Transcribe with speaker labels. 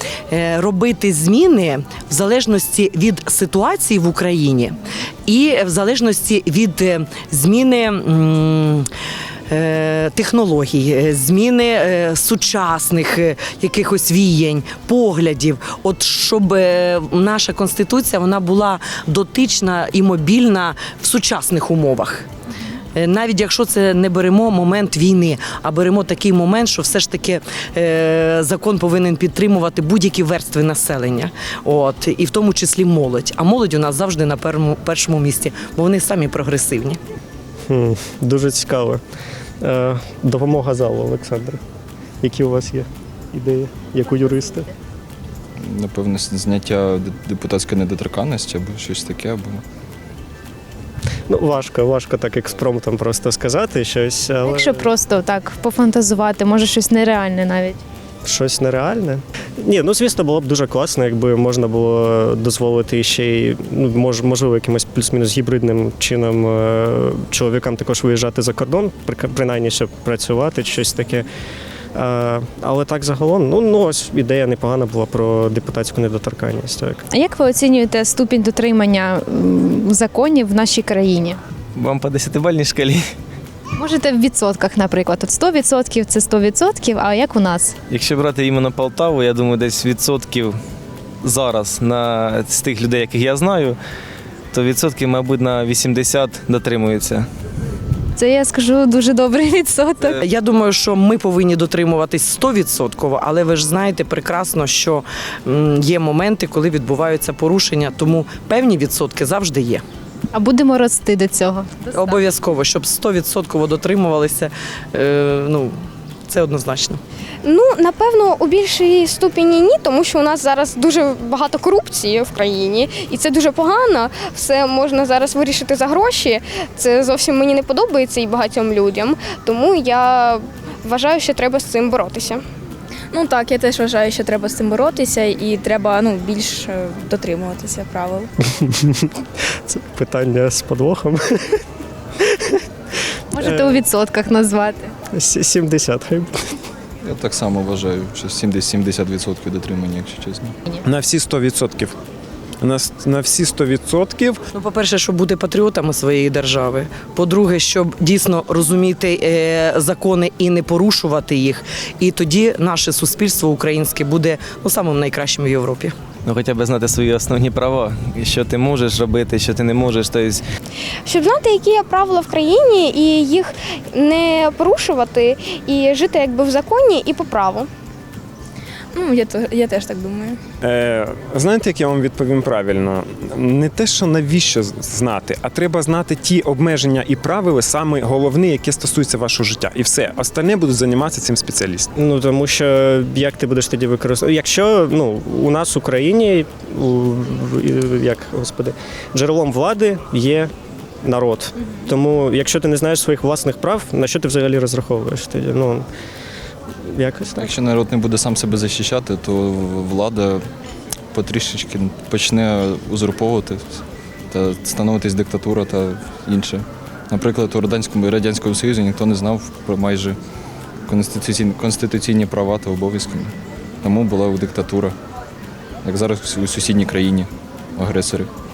Speaker 1: е, робити зміни в залежності від ситуації в Україні і в залежності від е, зміни. Технологій, зміни сучасних якихось віянь, поглядів, от щоб наша конституція вона була дотична і мобільна в сучасних умовах. Е, Навіть якщо це не беремо момент війни, а беремо такий момент, що все ж таки е, закон повинен підтримувати будь-які верстви населення, от і в тому числі молодь. А молодь у нас завжди на першому, першому місці, бо вони самі прогресивні.
Speaker 2: Хм, дуже цікаво. Е, допомога залу, Олександр. Які у вас є ідеї, як у юриста?
Speaker 3: Напевно, зняття депутатської недоторканності або щось таке, або
Speaker 2: Ну, важко, важко так експромтом просто сказати щось, але
Speaker 4: Якщо просто так пофантазувати, може щось нереальне навіть.
Speaker 2: щось нереальне. Ні, ну звісно, було б дуже класно, якби можна було дозволити ще й ну, мож, можливо, якимось плюс-мінус гібридним чином е, чоловікам також виїжджати за кордон, принаймні, щоб працювати, щось таке. Е, але так загалом, ну, ну ось ідея непогана була про депутатську недоторканність. Так.
Speaker 4: А як ви оцінюєте ступінь дотримання законів в нашій країні?
Speaker 5: Вам по 10-бальній шкалі.
Speaker 4: Можете в відсотках, наприклад, от 100% це 100%, а як у нас?
Speaker 5: Якщо брати іменно Полтаву, я думаю, десь відсотків зараз на з тих людей, яких я знаю, то відсотків, мабуть, на 80 дотримуються.
Speaker 4: Це я скажу дуже добрий відсоток.
Speaker 1: Я думаю, що ми повинні дотримуватись 100%, але ви ж знаєте прекрасно, що є моменти, коли відбуваються порушення, тому певні відсотки завжди є.
Speaker 4: А будемо рости до цього.
Speaker 1: Обов'язково, щоб 100% дотримувалися. Е, ну, це однозначно.
Speaker 6: Ну, напевно, у більшій ступені ні, тому що у нас зараз дуже багато корупції в країні, і це дуже погано. Все можна зараз вирішити за гроші. Це зовсім мені не подобається і багатьом людям. Тому я вважаю, що треба з цим боротися.
Speaker 7: Ну так, я теж вважаю, що треба з цим боротися і треба ну, більш е, дотримуватися правил.
Speaker 2: Це питання з подвохом.
Speaker 4: Можете у відсотках назвати.
Speaker 2: Сі- 70 хай.
Speaker 3: Я так само вважаю, що 70% дотримання, якщо чесно.
Speaker 8: На всі 100%. На, на всі 100%
Speaker 1: Ну, по-перше, щоб бути патріотами своєї держави. По-друге, щоб дійсно розуміти е, закони і не порушувати їх. І тоді наше суспільство українське буде ну, самим найкращим в Європі.
Speaker 5: Ну, хоча б знати свої основні права, що ти можеш робити, що ти не можеш. Тобто,
Speaker 6: Щоб знати, які є правила в країні, і їх не порушувати, і жити якби в законі і по праву.
Speaker 7: Ну, я, те- я теж так думаю.
Speaker 8: Е, знаєте, як я вам відповім правильно? Не те, що навіщо знати, а треба знати ті обмеження і правила, саме головні, які стосуються вашого життя. І все. Остальне будуть займатися цим спеціалісти.
Speaker 2: Ну тому що як ти будеш тоді використовувати? Якщо ну у нас в Україні у, як господи, джерелом влади є народ. Тому якщо ти не знаєш своїх власних прав, на що ти взагалі розраховуєш тоді? Ну якось так.
Speaker 3: Якщо народ не буде сам себе захищати, то влада потрішечки почне узурповувати та становитись диктатура та інше. Наприклад, у Радянському Радянському Союзі ніхто не знав про майже конституційні, конституційні права та обов'язки. Тому була диктатура, як зараз у сусідній країні агресори.